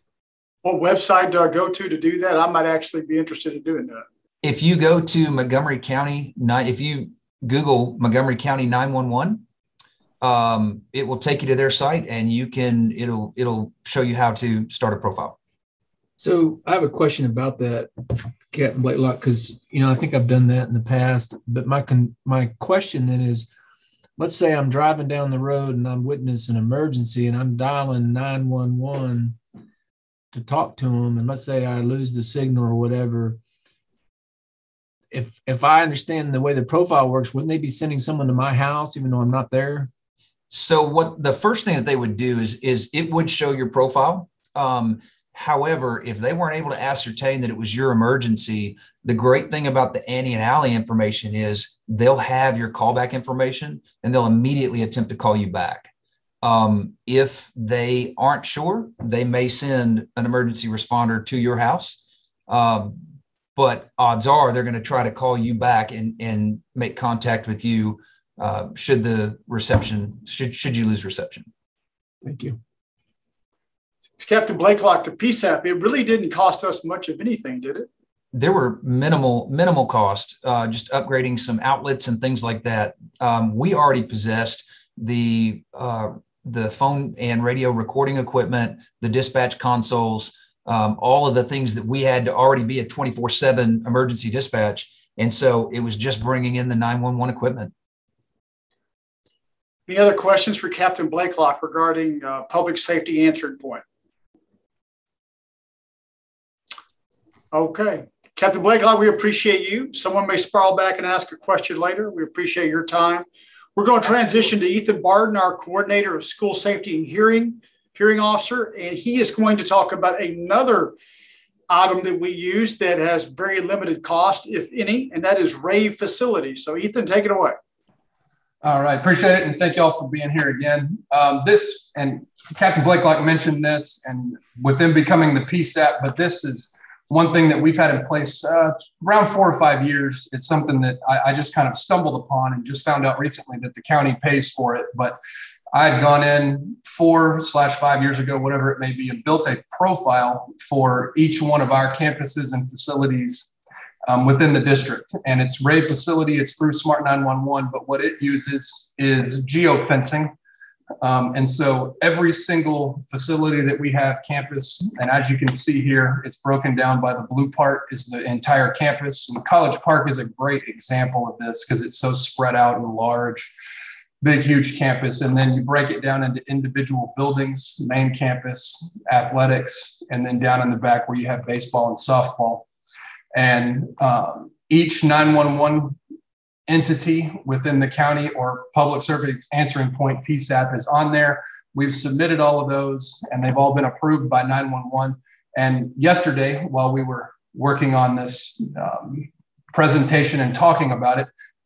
What website do I go to to do that? I might actually be interested in doing that. If you go to Montgomery County, if you Google Montgomery County 911, um, it will take you to their site and you can it'll it'll show you how to start a profile. So I have a question about that, Captain Blakelock, because you know I think I've done that in the past. But my con- my question then is, let's say I'm driving down the road and I'm witnessing an emergency and I'm dialing nine one one to talk to them, and let's say I lose the signal or whatever. If if I understand the way the profile works, wouldn't they be sending someone to my house even though I'm not there? So what the first thing that they would do is is it would show your profile. Um, However, if they weren't able to ascertain that it was your emergency, the great thing about the ANI and ALI information is they'll have your callback information and they'll immediately attempt to call you back. Um, if they aren't sure, they may send an emergency responder to your house. Um, but odds are they're going to try to call you back and, and make contact with you uh, should the reception should should you lose reception. Thank you. Captain Blakelock to PSAP, it really didn't cost us much of anything, did it? There were minimal minimal cost, uh, just upgrading some outlets and things like that. Um, we already possessed the uh, the phone and radio recording equipment, the dispatch consoles, um, all of the things that we had to already be a 24 7 emergency dispatch. And so it was just bringing in the 911 equipment. Any other questions for Captain Blakelock regarding uh, public safety answering point? Okay. Captain Blakelock, we appreciate you. Someone may sprawl back and ask a question later. We appreciate your time. We're going to transition to Ethan Barton, our coordinator of school safety and hearing, hearing officer, and he is going to talk about another item that we use that has very limited cost, if any, and that is rave facilities. So, Ethan, take it away. All right, appreciate it, and thank you all for being here again. Um, this and Captain Blakelock mentioned this, and with them becoming the PSAP, but this is one thing that we've had in place uh, around four or five years. It's something that I, I, just kind of stumbled upon and just found out recently that the county pays for it. But I had gone in four slash five years ago, whatever it may be, and built a profile for each one of our campuses and facilities um, within the district. And it's RAVE facility, it's through Smart 911, but what it uses is geofencing um, and so every single facility that we have campus, and as you can see here, it's broken down by the blue part is the entire campus. And College Park is a great example of this because it's so spread out and large, big, huge campus. And then you break it down into individual buildings, main campus, athletics, and then down in the back where you have baseball and softball. And um, each 911 entity within the county or public service answering point PSAP is on there. We've submitted all of those and they've all been approved by 911. And yesterday, while we were working on this um, presentation and talking about it,